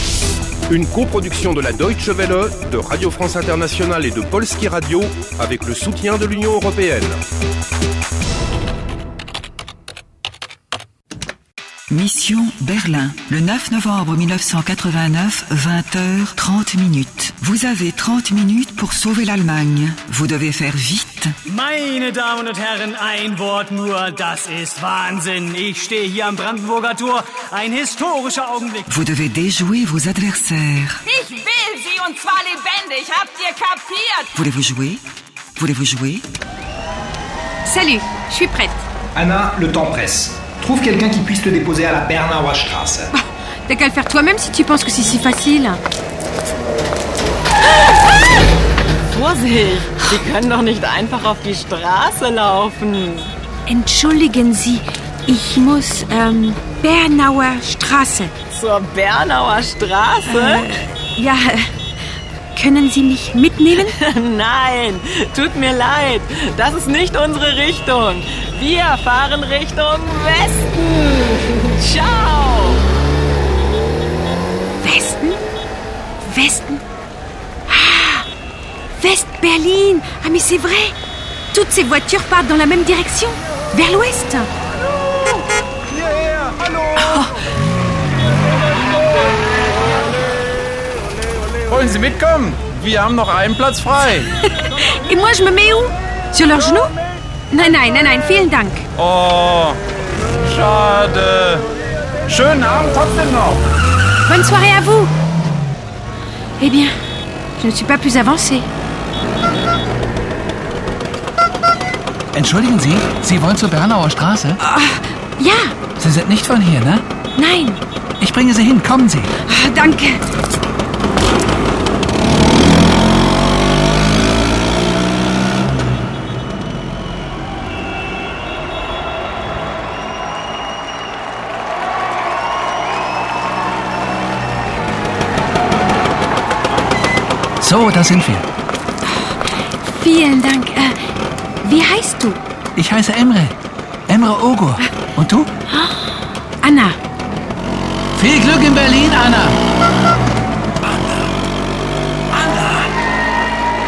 Une coproduction de la Deutsche Welle, de Radio France Internationale et de Polski Radio avec le soutien de l'Union européenne. Mission Berlin, le 9 novembre 1989, 20h30 minutes. Vous avez 30 minutes pour sauver l'Allemagne. Vous devez faire vite. Meine Damen und Herren, ein Wort nur, das ist Wahnsinn. Ich stehe hier am Brandenburger Tor, ein historischer Augenblick. Vous devez déjouer vos adversaires. Ich will sie und zwar lebendig. Habt ihr kapiert? Voulez-vous jouer Voulez-vous jouer Salut, je suis prête. Anna, le temps presse. Trouve quelqu'un qui puisse te déposer à la Bernauer Straße. Bah, T'as qu'à le faire toi-même si tu penses que c'est si facile. Vorsicht! Sie können doch nicht einfach auf die Straße laufen. Entschuldigen Sie, ich muss ähm, Bernauer Straße. Zur Bernauer Straße? Ja, äh, können Sie mich mitnehmen? Nein, tut mir leid. Das ist nicht unsere Richtung. Wir fahren Richtung Westen. Ciao! Westen? Westen? Ah, West-Berlin Ah mais c'est vrai Toutes ces voitures partent dans la même direction, vers l'ouest. Oh. Wollen Sie mitkommen? Wir haben noch einen Platz frei. Et moi je me mets où Sur leurs genoux Nein, nein, nein, nein, vielen Dank. Oh, schade. Schönen Abend trotzdem noch. Bonne soirée à vous. Eh bien, je ne suis pas plus avancée. Entschuldigen Sie, Sie wollen zur Bernauer Straße? Ja, Sie sind nicht von hier, ne? nein, Ich bringe Sie hin, kommen Sie. Ah, danke. So, da sind wir. Vielen Dank. Äh, Wie heißt du? Ich heiße Emre. Emre Ogur. Ah. Und du? Anna. Viel Glück in Berlin, Anna.